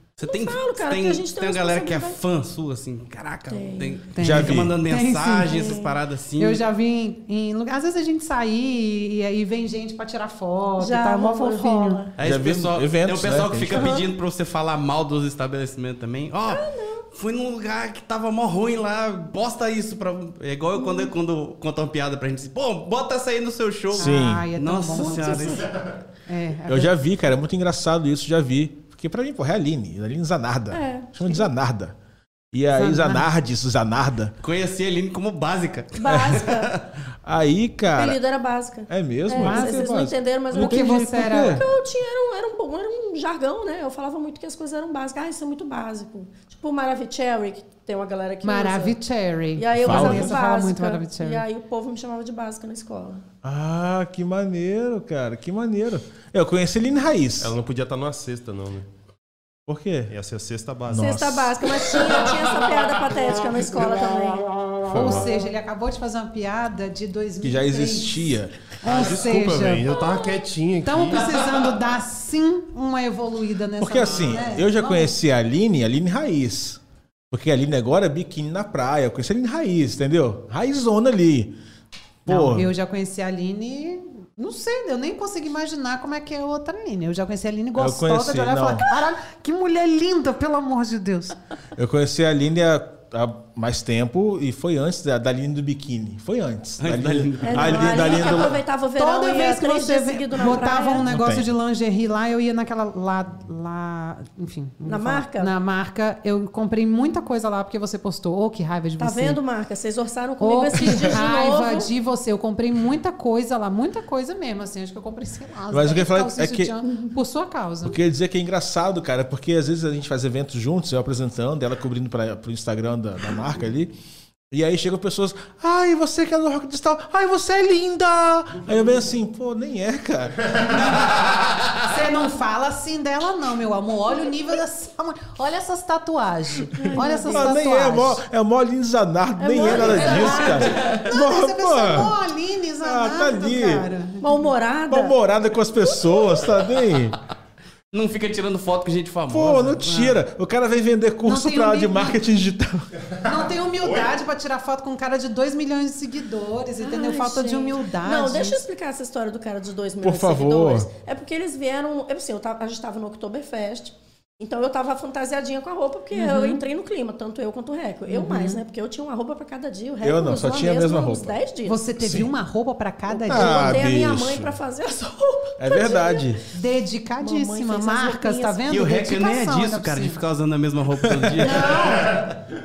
Você tem, falo, cara, tem, que a gente tem tem uma uma galera que é fã responsabilidade. sua, assim, caraca, Tem. tem, Tem. Já fica vi. mandando Tem, sim. mensagem, Tem. essas paradas assim. Eu já vi em, em lugar, às vezes a gente sai e, e aí vem gente pra tirar foto, Já tá mó rola. fofinho. Aí Já É esse vi pessoal, eventos, tem o pessoal né, que que fica a gente- pedindo pra você falar mal dos estabelecimentos também. Ó, Ah, fui num lugar que tava mó ruim lá, posta isso pra. É igual eu quando, quando conta uma piada pra gente. assim, Pô, bota essa aí no seu show. Sim. Ai, é tão Nossa bom. senhora, isso É, Eu já vi, cara, é muito engraçado isso, já vi. Porque pra mim, porra, é a Aline, a Aline Zanarda. É. Chama de Zanarda. E aí, Zanardi. Zanardes, Zanarda. Conheci a Aline como básica. Básica. Aí, O cara. apelido era básica. É mesmo? É, Ah, vocês você não faz. entenderam, mas Não o que entendi, você por era? quê? Porque eu tinha, era um, era um bom, era um jargão, né? Eu falava muito que as coisas eram básicas. Ah, isso é muito básico. Tipo o Maravicherry, que tem uma galera que usa. Maravicherry. E aí eu Fala. usava Vanessa fala muito básica. Maravicherry. E aí o povo me chamava de básica na escola. Ah, que maneiro, cara. Que maneiro. Eu conheci a Aline Raiz. ela não podia estar numa cesta, não, né? Por quê? Ia ser a cesta base. Cesta básica, mas tinha, tinha essa piada patética na escola também. Ou seja, ele acabou de fazer uma piada de 2000 Que já existia. Ah, Ou Ah, Desculpa, seja, velho. Eu tava quietinho aqui. estamos precisando dar sim uma evoluída nessa Porque assim, né? eu já Vamos. conheci a Aline, a Aline Raiz. Porque a Aline agora é biquíni na praia. Eu conheci a Aline Raiz, entendeu? Raizona ali. Pô, Não, eu já conheci a Aline. Não sei, eu nem consigo imaginar como é que é outra Aline. Eu já conheci a Aline gostosa conheci, de olhar e falar: não. caralho, que mulher linda, pelo amor de Deus. eu conheci a Aline há, há mais tempo e foi antes da, da Aline do biquíni. Foi antes. Da Antes da Aline, É, a Aline- da a Aline que do- aproveitava o verão Toda e vez ia que três você dias ve- seguidos na botava praia. um negócio tem. de lingerie lá, eu ia naquela. Lá. lá enfim. não Na vou falar. marca? Na marca. Eu comprei muita coisa lá porque você postou. Ô, que raiva de Tá você. vendo, Marca? Vocês Oh, orçaram comigo Ô, que esses dias de raiva novo. de você. Eu comprei muita coisa lá, muita coisa mesmo, assim. Acho que eu comprei, sei lá. Mas o que eu ia falar é calcinha, que- sutiã, Por sua causa. Eu queria dizer que é engraçado, cara, porque às vezes a gente faz eventos juntos, eu apresentando, ela cobrindo para pro Instagram da, da marca ali. E aí chegam pessoas, ai, você que é do Rock Distal, ai, você é linda! Aí eu venho assim, pô, nem é, cara. Você não fala assim dela, não, meu amor. Olha o nível dessa. mulher. Olha essas tatuagens. Olha essas Pô, tatuagens. nem é, mó, é mó Aline Zanardo, nem é mó nada Aline disso, cara. Mó, Essa pessoa é pô, mó Aline Zanardo, tá ali. cara. Mal-humorada. mó morada com as pessoas, tá bem? Não fica tirando foto com gente famosa. Pô, não tira. O cara vem vender curso tenho pra, de um nem- marketing digital. Não tem humildade pra tirar foto com um cara de 2 milhões de seguidores, entendeu? Ai, Falta de gente. humildade. Não, deixa eu explicar essa história do cara de dois mil Por favor. É porque eles vieram. É assim, eu tava- a gente estava no Oktoberfest. Então eu tava fantasiadinha com a roupa, porque Uhum. eu entrei no clima, tanto eu quanto o Reco. Eu mais, né? Porque eu tinha uma roupa pra cada dia. O Reco Eu não, usou só tinha a mesma mesma uns roupa. 10 dias. Você teve uma roupa pra cada Eu Ah, dia. mandei a minha bicho. mãe pra fazer as roupas. É verdade. Dedicadíssima. Mamãe fez as Marcas, tá roupinhas. vendo? E o hacker nem é Dedicação, ainda disso, por cara, de cima. ficar usando a mesma roupa todo dia.